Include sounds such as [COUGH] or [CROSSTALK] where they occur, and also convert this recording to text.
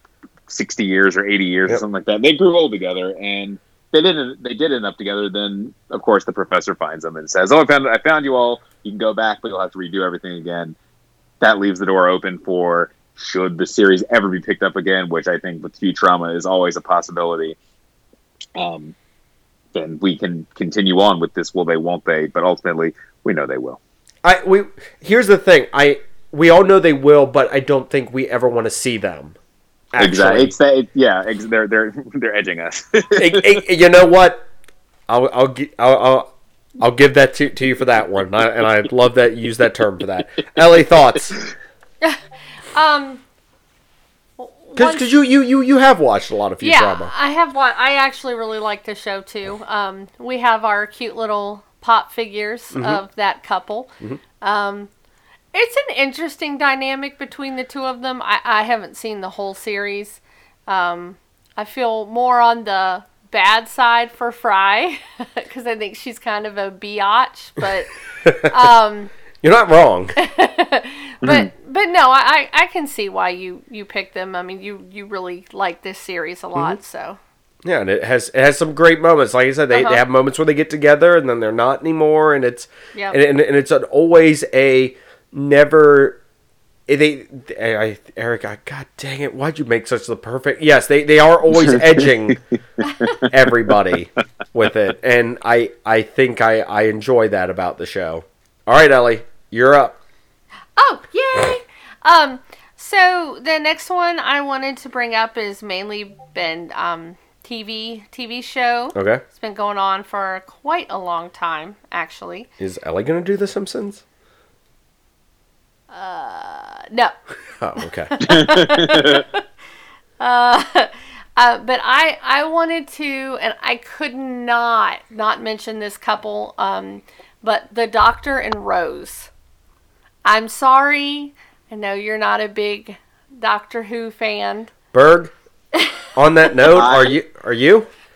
sixty years or eighty years or something like that, they grew old together, and they didn't. They did end up together. Then, of course, the professor finds them and says, "Oh, I found I found you all. You can go back, but you'll have to redo everything again." That leaves the door open for should the series ever be picked up again, which I think with Futurama is always a possibility. Um, then we can continue on with this. Will they? Won't they? But ultimately, we know they will. i we here's the thing i we all know they will but i don't think we ever want to see them Exactly. It's that. It, yeah. Ex- they're they're [LAUGHS] they're edging us. It- it- you know what i'll i'll, I'll, I'll give that to, to you for that one, and I, and I love that you use that term for that. Ellie, thoughts? [LAUGHS] Um. Because you, you, you, you have watched a lot of Futurama. Yeah, I have one. I actually really like the show too. Um, we have our cute little pop figures Mm-hmm. of that couple. Um, it's an interesting dynamic between the two of them. I, I haven't seen the whole series. Um, I feel more on the bad side for Fry [LAUGHS] because I think she's kind of a biatch, but [LAUGHS] um, You're not wrong. [LAUGHS] but but no, I, I can see why you you picked them. I mean, you you really like this series a lot, Mm-hmm. so. Yeah, and it has it has some great moments. Like I said, they, Uh-huh. they have moments where they get together and then they're not anymore, and it's Yep. and, and, and it's an, always a never. Eh, They, I, Eric, I, God dang it! Why'd you make such the perfect? Yes, they, they are always [LAUGHS] edging everybody with it, and I I think I I enjoy that about the show. All right, Ellie, you're up. Oh, yay! um, so the next one I wanted to bring up is mainly been um TV TV show. Okay, It's been going on for quite a long time, actually. is Ellie gonna do The Simpsons? Uh, no. [LAUGHS] Oh, okay. [LAUGHS] [LAUGHS] Uh, uh, but I I wanted to, and I could not not mention this couple. Um, but the Doctor and Rose. I'm sorry. I know you're not a big Doctor Who fan. Berg. On that note, I- are you are you?